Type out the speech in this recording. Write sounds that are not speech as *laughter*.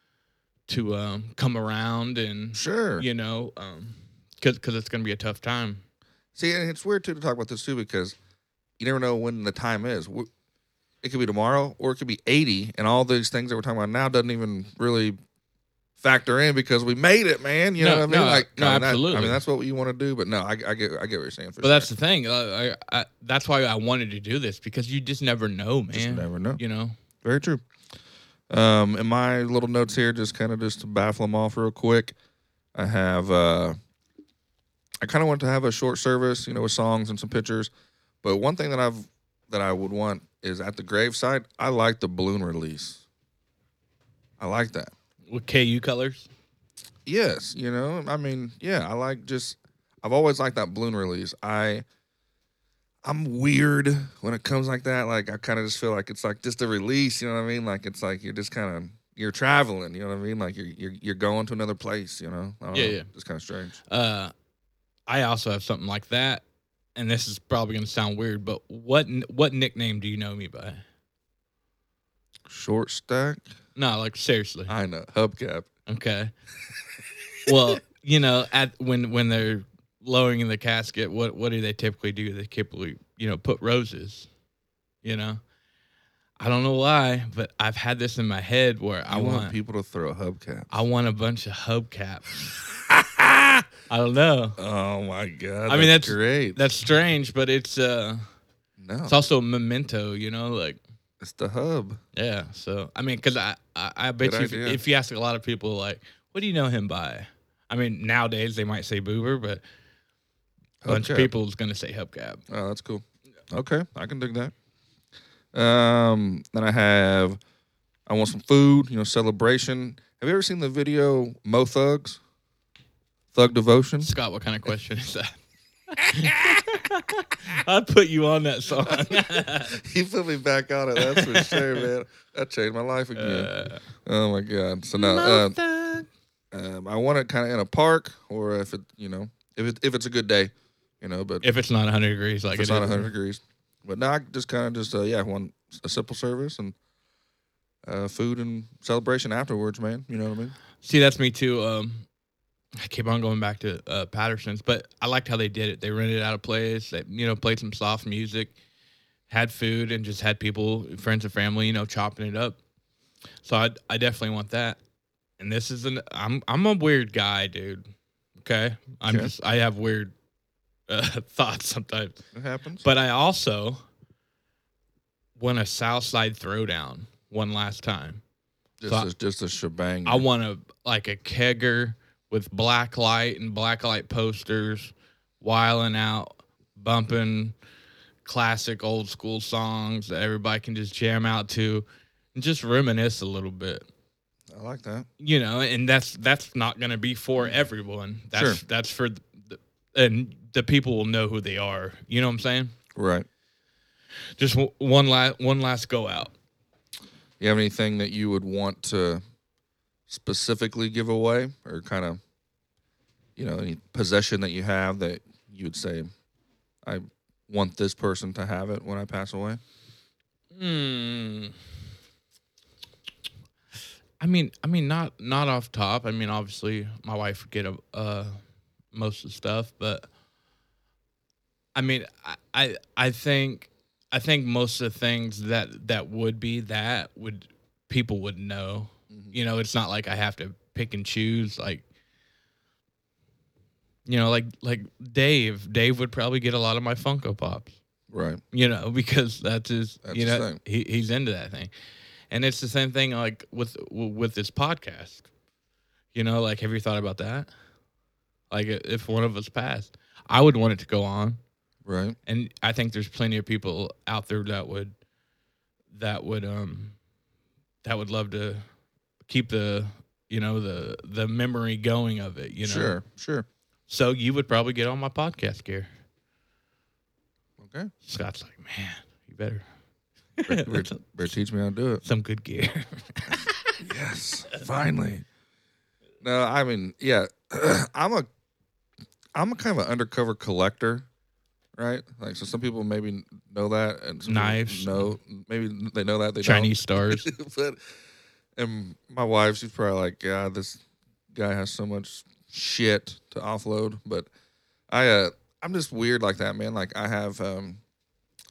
to um come around and sure. you know, um cuz cuz it's going to be a tough time. See, and it's weird too to talk about this too because you never know when the time is. W- It could be tomorrow, or it could be eighty, and all these things that we're talking about now doesn't even really factor in because we made it, man. You know No, what I mean? no, like, no, I mean, that- I absolutely. mean, that's what you want to do, but no, I, I get, I get what you're saying. For But that's the thing. I, I, I that's why I wanted to do this because you just never know, man. just never know. You know. Very true. Um, in my little notes here, just kind of just to baffle them off real quick, I have uh, I kind of want to have a short service, you know, with songs and some pictures. But one thing that I've that I would want is at the gravesite. I like the balloon release. I like that. With KU colors. Yes, you know, I mean, yeah, I like just I've always liked that balloon release. I I'm weird when it comes like that. Like I kind of just feel like it's like just a release, you know what I mean? Like it's like you're just kind of you're traveling, you know what I mean? Like you're you're, you're going to another place, you know? I don't Yeah, know, yeah. It's kind of strange. uh, I also have something like that, and this is probably going to sound weird, but what n- what nickname do you know me by? Short stack. No, like seriously. I know. Hubcap. Okay. well, you know, at when when they're lowering the casket, what what do they typically do? They typically you know put roses. You know, I don't know why, but I've had this in my head where I I want, want, people to *laughs* throw hubcaps. I want a bunch of hubcaps. I don't know. oh my god. I mean, that's- great. That's strange, but it's uh, no. it's also a memento. You know, like. it's the hub. Yeah. So I mean, because I, I I bet Good you if, idea. if you ask a lot of people, like, what do you know him by? I mean, nowadays they might say Boober, but a bunch Hubcap. of people is gonna say Hubcap. Oh, that's cool. Okay, I can dig that. Um, then I have, I want some food. You know, celebration. Have you ever seen the video Mo Thugs, *laughs* Thug Devotion? Scott, what kind of question is that? *laughs* I put you on that *laughs* song. *laughs* he put me back on it. That's for sure, man. That changed my life again. Uh, oh my god. So now, uh, um, I want it kind of in a park, or if it, you know, if it, if it's a good day, you know. But if it's not 100 degrees, like if it's it not is- 100 degrees. But now I just kind of just uh, yeah, one a simple service and uh, food and celebration afterwards, man. You know what I mean? See, that's me too. Um, I keep on going back to uh, Patterson's, but I liked how they did it. They rented out a place. They you know played some soft music, had food, and just had people, friends and family, you know, chopping it up. So I I definitely want that. And this is an I'm I'm a weird guy, dude. Okay, I'm Okay. just I have weird uh, *laughs* thoughts sometimes. It happens. But I also want a Southside Throwdown one last time. just so a, just a shebang. I want a like a kegger with black light and black light posters, whiling out, bumping classic old school songs that everybody can just jam out to and just reminisce a little bit. I like that. you know and that's that's not going to be for everyone that's Sure. that's for the, and the people will know who they are you know what i'm saying Right. just w- one last one last go out You have anything that you would want to specifically give away, or kind of, you know, any possession that you have that you would say, I want this person to have it when I pass away? Hmm. I mean, I mean, not not off top. I mean, obviously, my wife would get a, uh, most of the stuff, but I mean, I, I I think I think most of the things that that would be that would people would know. You know, it's not like I have to pick and choose. Like, you know, like like Dave. Dave would probably get a lot of my Funko Pops Right. you know, *laughs* because that's his, That's you his know, thing. he, he's into that thing. And it's the same thing like with w- with this podcast. You know, like have you thought about that? Like i- if one of us passed, I would want it to go on, Right. and I think there's plenty of people out there that would that would um that would love to keep the you know the the memory going of it, you know. Sure. Sure. So you would probably get on my podcast gear. Okay. Scott's like, "Man, you better *laughs* Better, better teach me how to do it. some good *laughs* gear." Yes. Finally. No, I mean, yeah, *clears throat* I'm a, I'm a kind of an undercover collector, right? Like, so some people maybe know that, and some people Knives. know maybe they know that they don't. Chinese *laughs* stars. but and my wife, she's probably like, God, this guy has so much shit to offload. But I, uh, I'm just weird like that, man. Like I have, um,